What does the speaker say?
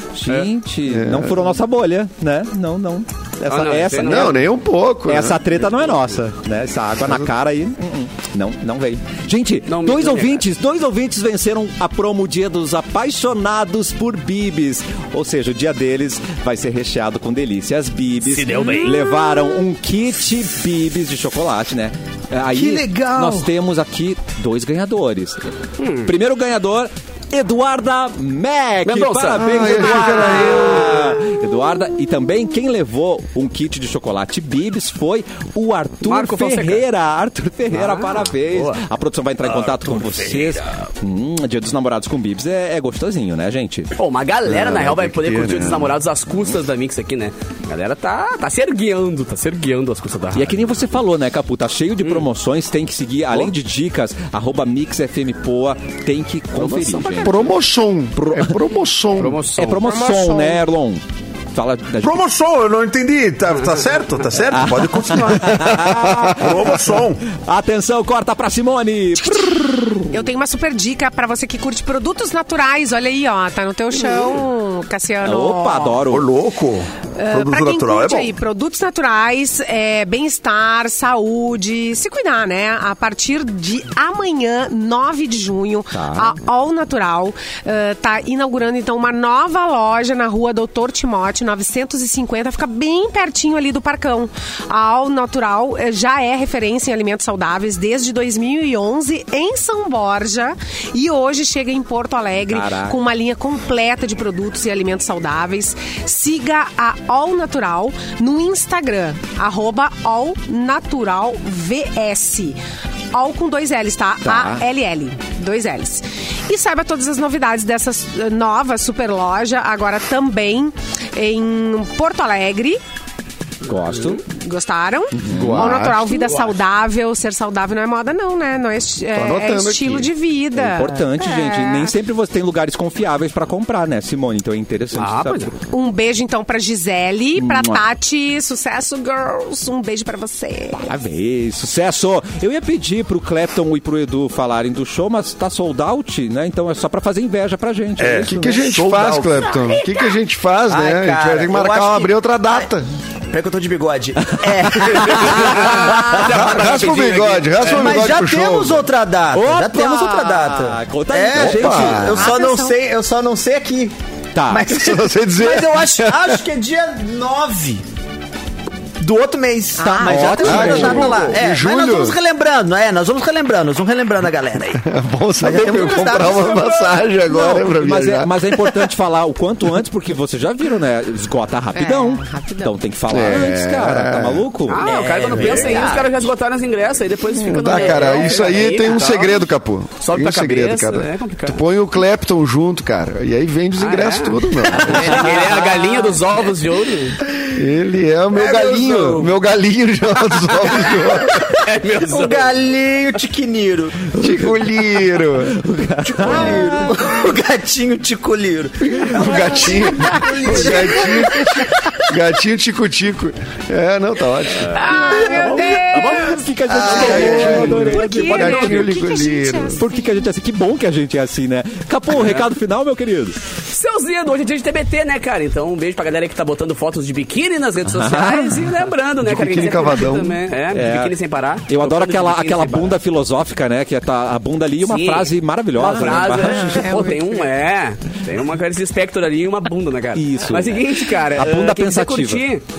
Gente, não furou nossa bolha, né? Não, não. Essa, Ah, não, essa, isso aí não. Não, nem um pouco. Essa treta não é nossa, né? Essa água na cara aí, hum, hum, não, não vem. Gente, Não me dois deu ouvintes, dois ouvintes venceram a promo Dia dos Apaixonados por Bibis. Ou seja, o dia deles vai ser recheado com delícias Bibis. Se deu bem. Levaram um kit Bibis de chocolate, né? Aí Que legal! nós temos aqui dois ganhadores. Primeiro ganhador, Eduarda Mac. Mendonça. Parabéns, Ah, eu achei que Eduarda. era eu. Eduarda, e também quem levou um kit de chocolate Bibis foi o Arthur Marco Fonseca. Ah, Ferreira. Arthur Ferreira, parabéns. A produção vai entrar em contato com vocês. Hum, dia dos namorados com Bibis é, é gostosinho, né, gente? Pô, uma É, galera, né, na real, vai poder curtir os namorados às custas da Mix aqui, né? A galera tá, tá se erguendo, tá se erguendo às custas da E rádio. é que nem você falou, né, Capu? Tá cheio de promoções, tem que seguir, além de dicas, arroba MixFMPoa, tem que conferir, gente. Promoção. É promoção. É promoção, né, Erlon? Fala da Promoção, eu não entendi. Tá, tá certo? Tá certo? Pode continuar. Promoção. Atenção, corta pra Simone. Eu tenho uma super dica pra você que curte produtos naturais. Olha aí, ó, tá no teu chão, Cassiano. Opa, Ô, adoro. louco. Ah, pra Produto quem natural é curte bom. aí, produtos naturais, é, bem-estar, saúde, se cuidar, né? A partir de amanhã, 9 de junho, Tá. a All Natural ah, tá inaugurando, então, uma nova loja na rua Doutor Timote, 950, fica bem pertinho ali do Parcão. A All Natural eh, já é referência em alimentos saudáveis desde 2011 em São Borja e hoje chega em Porto Alegre Caraca. com uma linha completa de produtos e alimentos saudáveis. Siga a All Natural no Instagram, arroba All Natural VS. All com dois L's, tá? Tá. A-L-L. Dois L's. E saiba todas as novidades dessa eh, nova super loja, agora também em Porto Alegre. Gosto. Gostaram? Uhum. Gosto, Ao natural, vida saudável. Ser saudável não é moda, não, né? Não é, esti- é- é anotando estilo aqui. de vida. É importante, É. gente. Nem sempre você tem lugares confiáveis pra comprar, né, Simone? Então é interessante. Ah, saber. pois é. Um beijo, então, pra Gisele, pra Mua. Tati. Sucesso, girls. Um beijo pra você. Parabéns, Ah, sucesso! Eu ia pedir pro Clapton e pro Edu falarem do show, mas tá sold out, né? Então é só pra fazer inveja pra gente. É, O isso, que, que a né? gente Sold faz, out. Clepton? O que, que a gente faz, Ai, né? a gente cara, vai ter que eu marcar, acho abrir que- outra data. Peraí que eu tô de bigode. É. raspa o bigode, raspa o Mas bigode já pro show. temos outra data. Opa! Já temos outra data. Conta aí pra é, Ah. gente. opa. Eu só não Atenção. sei, eu só não sei aqui. Tá. Mas, Só não sei dizer. mas eu acho, acho que é dia 9. Do outro mês, tá? Ah, mas já tem ótimo. outra Em data julho. lá. Em É, mas nós julho. vamos relembrando, é, nós vamos relembrando, nós vamos relembrando a galera aí. É bom saber pra temos eu que comprar gastar uma nessa- passagem agora pra mas, viajar. é, mas é importante falar o quanto antes, porque vocês já viram, né? Esgota rapidão. É, rapidão. Então tem que falar É. antes, cara. Tá maluco? Ah, o cara quando é, pensa isso, os caras já esgotaram os ingressos, aí depois fica no Tá, meio, cara, né? isso aí Fica tem e um tal. segredo, Capu. Sobe tem um pra segredo, cabeça, cara. né? É complicado. tu põe o Clapton junto, cara, e aí vende os ingressos é? tudo, mano. Ele é a galinha dos ovos de ouro. Ele é o meu É, meu galinho, Deus. meu galinho já dos ovos É, meu O galinho tiquiniro. do Ticuliro, O gatinho ticoliro. o gatinho, o gatinho, gatinho tico-tico. É, não, tá ótimo. Meu Deus! Por que, que a gente é, adorei. Por que, né? Por que Gatinho que a gente é ligolino. assim? Por que, que a gente é assim? Que bom que a gente é assim, né? Capô, recado final, meu querido. Seus lindos, hoje é dia de TBT, né, cara? Então um beijo pra galera que tá botando fotos de biquíni nas redes sociais e lembrando, né, cara? quem biquíni quiser curtir cavadão. Também. É, de É. biquíni sem parar. Eu adoro Tocando de aquela, biquíni aquela sem parar. bunda filosófica, né? Que é tá, a bunda ali e uma Sim. frase maravilhosa. Uma frase, né? embaixo. é. Pô, tem um, é. Tem uma cara de espectro ali e uma bunda, né, cara? Isso. Mas seguinte, cara. A bunda eh, quem quiser pensativa. curtir,